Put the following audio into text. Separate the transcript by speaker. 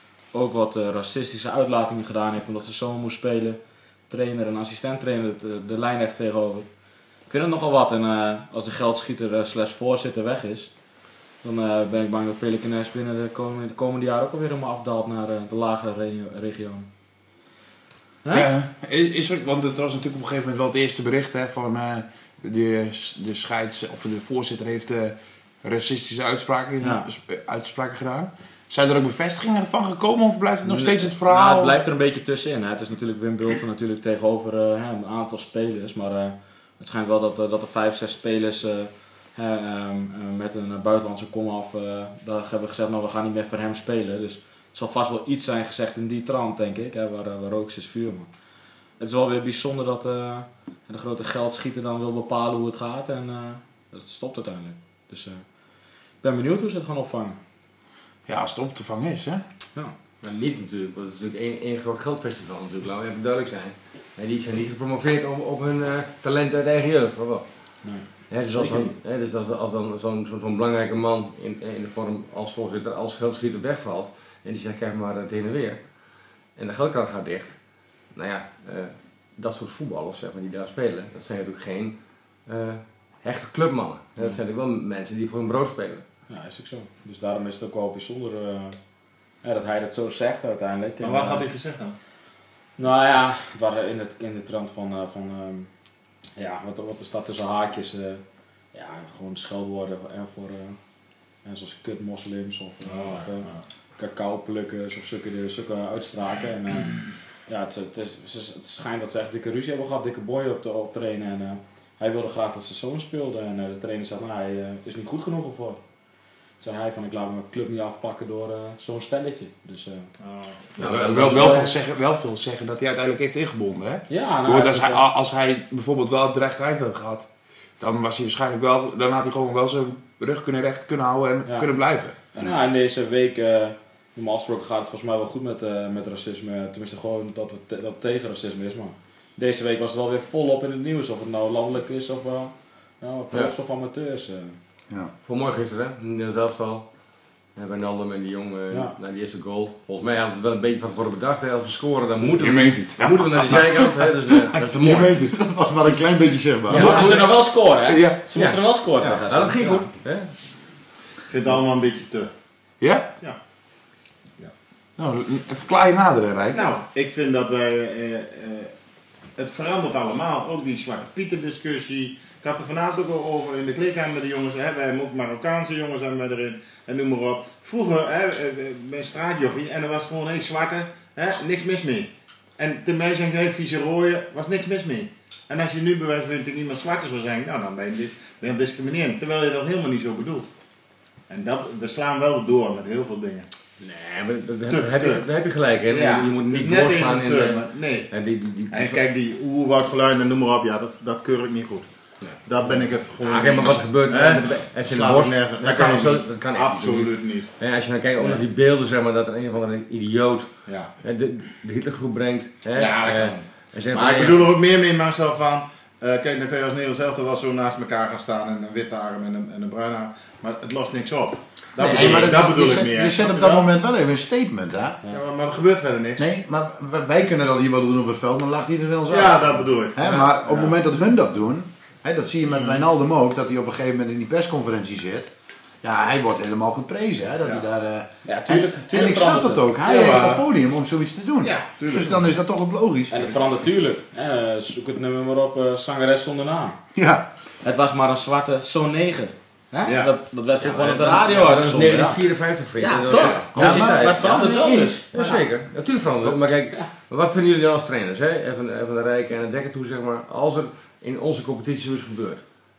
Speaker 1: Ook wat eh, racistische uitlatingen gedaan heeft, omdat ze zo moest spelen. Trainer en assistent-trainer het, eh, de lijn echt tegenover. Ik vind het nogal wat. En eh, als de geldschieter eh, slash voorzitter weg is, dan eh, ben ik bang dat Pelican S binnen de komende, de komende jaren ook alweer helemaal afdaalt naar eh, de lagere regio. regio. Hè?
Speaker 2: Ja, is, is er, want het was natuurlijk op een gegeven moment wel het eerste bericht hè, van eh, de, de scheids, of de voorzitter heeft eh, racistische uitspraken,
Speaker 1: Ja.
Speaker 2: eh, uitspraken gedaan. Zijn er ook bevestigingen van gekomen of blijft het nog
Speaker 1: Nee,
Speaker 2: steeds het
Speaker 1: Nou,
Speaker 2: verhaal?
Speaker 1: het blijft er een beetje tussenin. Hè. Het is natuurlijk Wim Bulten natuurlijk tegenover eh, hè, een aantal spelers. Maar eh, het schijnt wel dat, eh, dat er vijf, zes spelers eh, hè, ehm, eh, met een eh, buitenlandse komaf eh daar hebben gezegd, nou we gaan niet meer voor hem spelen. Dus er zal vast wel iets zijn gezegd in die trant, denk ik. Hè, waar, eh, waar rook is, is vuur. Maar het is wel weer bijzonder dat eh, de grote geldschieter dan wil bepalen hoe het gaat. En eh, dat stopt uiteindelijk. Dus eh, ik ben benieuwd hoe ze het gaan opvangen.
Speaker 2: Ja, als het op te vangen is. Hè?
Speaker 1: Ja.
Speaker 3: Nou, niet natuurlijk, want het is natuurlijk één, één groot geldfestival natuurlijk, laten we even duidelijk zijn. En die zijn niet gepromoveerd op, op hun eh, talent uit eigen jeugd, of wel?
Speaker 1: Nee.
Speaker 3: Hè, dus als
Speaker 1: Zeker
Speaker 3: dan, hè, dus als, als dan zo'n zo'n- zo'n belangrijke man in, in de vorm als voorzitter, als geldschieter wegvalt, en die zegt kijk maar het heen en weer, en de geldkraan gaat dicht, nou ja, eh, dat soort voetballers zeg maar, die daar spelen, dat zijn natuurlijk geen eh, hechte clubmannen. Hè, Dat zijn natuurlijk wel mensen die voor hun brood spelen.
Speaker 1: Ja, is ook zo. Dus daarom is het ook wel bijzonder eh, ja, dat hij dat zo zegt uiteindelijk.
Speaker 4: Maar
Speaker 1: En,
Speaker 4: wat
Speaker 1: eh,
Speaker 4: had hij gezegd dan?
Speaker 1: Nou ja, het waren in, het, in de trant van, eh, van ehm, ja, wat, wat is dat tussen haakjes? eh, ja, gewoon scheldwoorden en voor eh, en zoals kutmoslims of, eh,
Speaker 4: Oh,
Speaker 1: of eh, cacaoplukkers of zulke, zulke uitstraken. En, eh, ja, het, het, is, het is- het schijnt dat ze echt dikke ruzie hebben gehad, dikke boy op te optrainen. En eh, hij wilde graag dat zijn zoon speelde. En eh, de trainer zei, nou, hij eh, is niet goed genoeg ervoor. Toen zei hij van, ik laat mijn club niet afpakken door eh, zo'n stelletje. Dus, eh,
Speaker 4: Oh.
Speaker 2: wel,
Speaker 3: Nou,
Speaker 2: wel, wel veel zeggen, wel veel zeggen dat hij uiteindelijk heeft ingebonden. Hè?
Speaker 1: ja,
Speaker 2: Je
Speaker 1: nou,
Speaker 2: hoort, als,
Speaker 1: het-
Speaker 2: hij, als hij bijvoorbeeld wel het recht eind had gehad, dan, was hij waarschijnlijk wel, dan had hij gewoon wel zijn rug kunnen recht kunnen houden en
Speaker 1: Ja.
Speaker 2: kunnen blijven.
Speaker 1: En nou, in deze week, eh, normaal gesproken gaat het volgens mij wel goed met, eh, met racisme. Tenminste, gewoon dat het, te- dat het tegen racisme is. Maar deze week was het wel weer volop in het nieuws. Of het nou landelijk is of eh nou, profs of amateurs. eh.
Speaker 5: Ja.
Speaker 3: Voor mooi gisteren, hè? Nederlands elftal. En bij Naldum en die jongen eh,
Speaker 1: Ja.
Speaker 3: naar die eerste goal. Volgens mij hadden we het wel een beetje van tevoren bedacht. Hè? Als we scoren, dan moeten we,
Speaker 2: meent het.
Speaker 3: dan moeten we naar die zijkant. Hè? Dus, eh, dat is te mooi.
Speaker 5: Dat was maar een klein beetje zichtbaar.
Speaker 3: Ja.
Speaker 1: Moesten ze nog wel scoren, hè?
Speaker 2: Ja.
Speaker 1: Ze moesten er wel scoren.
Speaker 3: Ja,
Speaker 1: tegen
Speaker 3: nou, dat
Speaker 1: ze.
Speaker 3: ging goed. Hè?
Speaker 4: Ik vind het allemaal een beetje te.
Speaker 2: Ja?
Speaker 4: Ja. Ja.
Speaker 2: Nou, verklaar je nader, hè, Rijk.
Speaker 4: Nou, ik vind dat wij. eh, eh, het verandert allemaal. Ook die Zwarte Pieten discussie. Ik had er vanavond ook al over in de kleedkamer met de jongens. Hebben wij hem ook Marokkaanse jongens hebben wij erin. En noem maar op. Vroeger, hè, eh, eh, mijn straatjochie, en er was gewoon één zwarte. Hè, niks mis mee. En de mij zijn geen vieze rooien, was niks mis mee. En als je nu bij wijze van spreken iemand zwarte zou zijn, nou, dan ben je, dis- ben je discriminerend. Terwijl je dat helemaal niet zo bedoelt. En dat, we slaan wel door met heel veel dingen.
Speaker 3: Nee, maar dat- dat-
Speaker 4: Te-
Speaker 3: daar heb,
Speaker 4: te.
Speaker 3: je- daar heb je gelijk. Hè? Je moet
Speaker 4: het is
Speaker 3: niet
Speaker 4: net
Speaker 3: doorslaan
Speaker 4: één
Speaker 3: in
Speaker 4: kleur,
Speaker 3: de...
Speaker 4: maar nee.
Speaker 3: hè, die, die, die,
Speaker 4: En kijk, die oerwoudgeluiden, noem maar op, ja, dat, dat keur ik niet goed. Daar ben ik het gewoon.
Speaker 3: Ah, kijk maar wat
Speaker 4: niet.
Speaker 3: gebeurt
Speaker 4: Hè?
Speaker 3: er met de- FC Den
Speaker 4: Slaat
Speaker 3: Bosch.
Speaker 4: het nergens-
Speaker 3: Dat
Speaker 4: Dat
Speaker 3: kan
Speaker 4: kan
Speaker 3: niet zo-
Speaker 4: niet.
Speaker 3: dat kan echt
Speaker 4: Absoluut niet.
Speaker 3: En als je dan kijkt ook naar die beelden, zeg maar, dat er een of andere idioot
Speaker 4: Ja.
Speaker 3: hè, de, de Hitlergroep brengt. Hè,
Speaker 4: Ja, dat
Speaker 3: eh,
Speaker 4: kan.
Speaker 3: en zegt
Speaker 4: Maar
Speaker 3: van,
Speaker 4: ik
Speaker 3: ja,
Speaker 4: bedoel er ook meer mee mezelf van. eh, kijk, dan kun je als Nederlands zelf wel zo naast elkaar gaan staan en een wit arm en een, en een bruin arm. Maar het lost niks op. Dat
Speaker 3: Nee,
Speaker 4: bedoel, ik-
Speaker 3: maar
Speaker 4: dat
Speaker 5: dat is-
Speaker 4: bedoel
Speaker 5: je
Speaker 4: ik
Speaker 5: zet-
Speaker 4: meer.
Speaker 5: Je zet op dat moment wel even een statement, hè?
Speaker 4: Ja, maar, maar er gebeurt verder niks.
Speaker 5: Nee, maar w- wij kunnen dat hier wel doen op het veld, dan lacht iedereen ons uit.
Speaker 4: Ja, dat bedoel ik.
Speaker 5: Hè, maar op het moment dat hun dat doen, hè, dat zie je met Wijnaldum ook, dat hij op een gegeven moment in die persconferentie zit. Ja, hij wordt helemaal geprezen. Hè, dat
Speaker 4: Ja.
Speaker 5: hij daar, eh,
Speaker 1: Ja, tuurlijk-
Speaker 5: en- en
Speaker 1: tuurlijk
Speaker 5: ik snap
Speaker 1: verandert
Speaker 5: dat ook. Hij
Speaker 4: Ja,
Speaker 5: heeft
Speaker 4: maar-
Speaker 5: een podium om zoiets te doen.
Speaker 1: Ja,
Speaker 4: tuurlijk.
Speaker 5: dus dan is dat toch ook logisch.
Speaker 1: En het verandert natuurlijk. hè. zoek het nummer maar op, eh zangeres zonder naam.
Speaker 5: Ja,
Speaker 1: Het was maar een zwarte, zo'n neger. Hè?
Speaker 4: Ja.
Speaker 1: Dat, dat werd toen gewoon op de
Speaker 3: ja,
Speaker 1: radio
Speaker 3: dat is
Speaker 1: uitgezonden. Ja,
Speaker 3: 1954 vriend.
Speaker 1: Ja,
Speaker 3: Dat-
Speaker 1: toch?
Speaker 3: dat is
Speaker 5: maar-
Speaker 3: hij.
Speaker 1: maar het verandert
Speaker 5: Ja,
Speaker 1: wel
Speaker 5: nee,
Speaker 1: dus.
Speaker 3: Ja, zeker. Natuurlijk veranderen. Maar kijk, wat vinden jullie dan als trainers? Hè? En Van, en van de Rijken en de Dekker toe, zeg maar. Als er in onze competitie zoiets gebeurt,